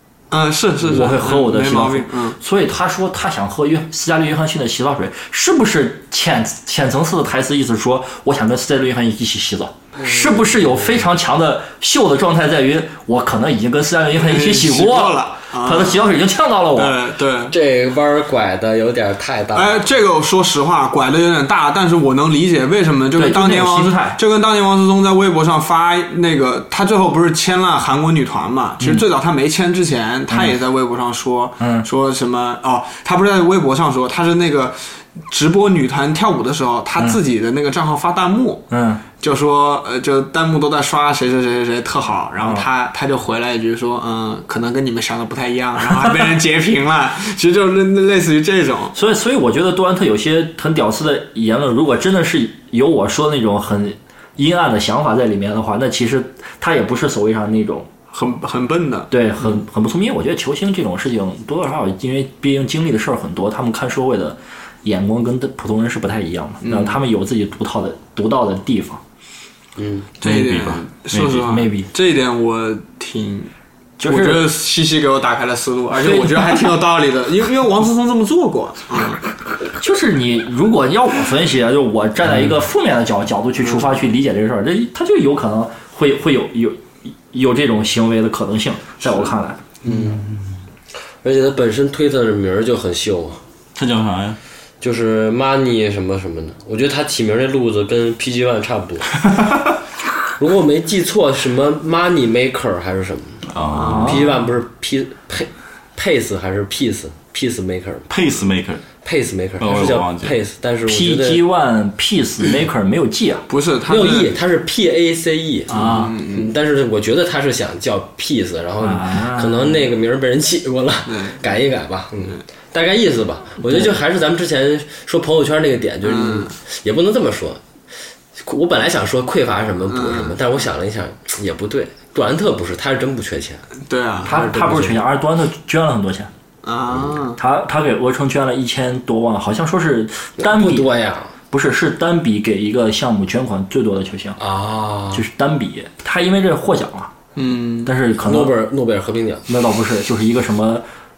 嗯，是是是，我会喝我的没洗毛澡水病。嗯，所以他说他想喝约斯嘉丽约翰逊的洗澡水，是不是浅浅层次的台词意思说我想跟斯嘉丽约翰逊一起洗澡？是不是有非常强的秀的状态，在于我可能已经跟斯嘉丽约翰逊一起洗过过了啊他的洗澡水已经呛到了我。对对。这弯儿拐的有点太大。哎，这个我说实话，拐的有点大，但是我能理解为什么，就对跟当年就那种王心态，就跟当年王思聪在微博上发那个，他最后不是签了韩国女团嘛？其实最早他没签之前，他也在微博上说，嗯说什么哦，他不是在微博上说，他是那个直播女团跳舞的时候，他自己的那个账号发弹幕，嗯，就说呃，就弹幕都在刷谁谁谁谁谁特好，然后他、嗯他就回来一句说，嗯，可能跟你们想的不太一样，然后还被人截屏了， 其实就是类类似于这种。所以所以我觉得杜兰特有些很屌丝的言论，如果真的是有我说的那种很阴暗的想法在里面的话，那其实他也不是所谓上那种很很笨的，对，很很不聪明。因为我觉得球星这种事情多多少少，因为毕竟经历的事儿很多，他们看社会的眼光跟普通人是不太一样的，嗯那、他们有自己独套的独到的地方。这一点吧说实话 maybe 这一点我挺，就是我觉得西西给我打开了思路，而且我觉得还挺有道 理的，因为因为王思聪这么做过，就是你如果要我分析，啊，就我站在一个负面的嗯角角度去出发去理解这个事儿，这他就有可能会会有有有这种行为的可能性，在我看来。而且他本身推特的名儿就很秀啊，他叫啥呀？就是 money 什么什么的。我觉得他起名这路子跟 PG One 差 不多。如果我没记错，什么 money maker 还是什么啊？PG One 不是 P 配 pace 还是 peace peace maker？ ，pacemaker， pacemaker，哦它是我叫忘记了 pace，但是我觉 PG 得 One Peace Maker 没有 G 啊，不是他没有是 e，它是 p a c e 啊，嗯，但是我觉得他是想叫 peace，然后啊可能那个名儿被人起过了，对 改一改吧，嗯，大概意思吧。我觉得就还是咱们之前说朋友圈那个点，就是嗯也不能这么说。我本来想说匮乏什么补什么，但是我想了一下也不对，杜兰特不是，他是真不缺钱，对啊，他他不是全家，而端特捐了很多钱，啊，他他给俄城捐了一千多万，好像说是单不笔多呀不是是单笔给一个项目捐款最多的球星，啊就，是单笔，他因为这获奖了，嗯，但是可能诺贝尔诺贝尔和平奖，那倒不是，就是一个什么，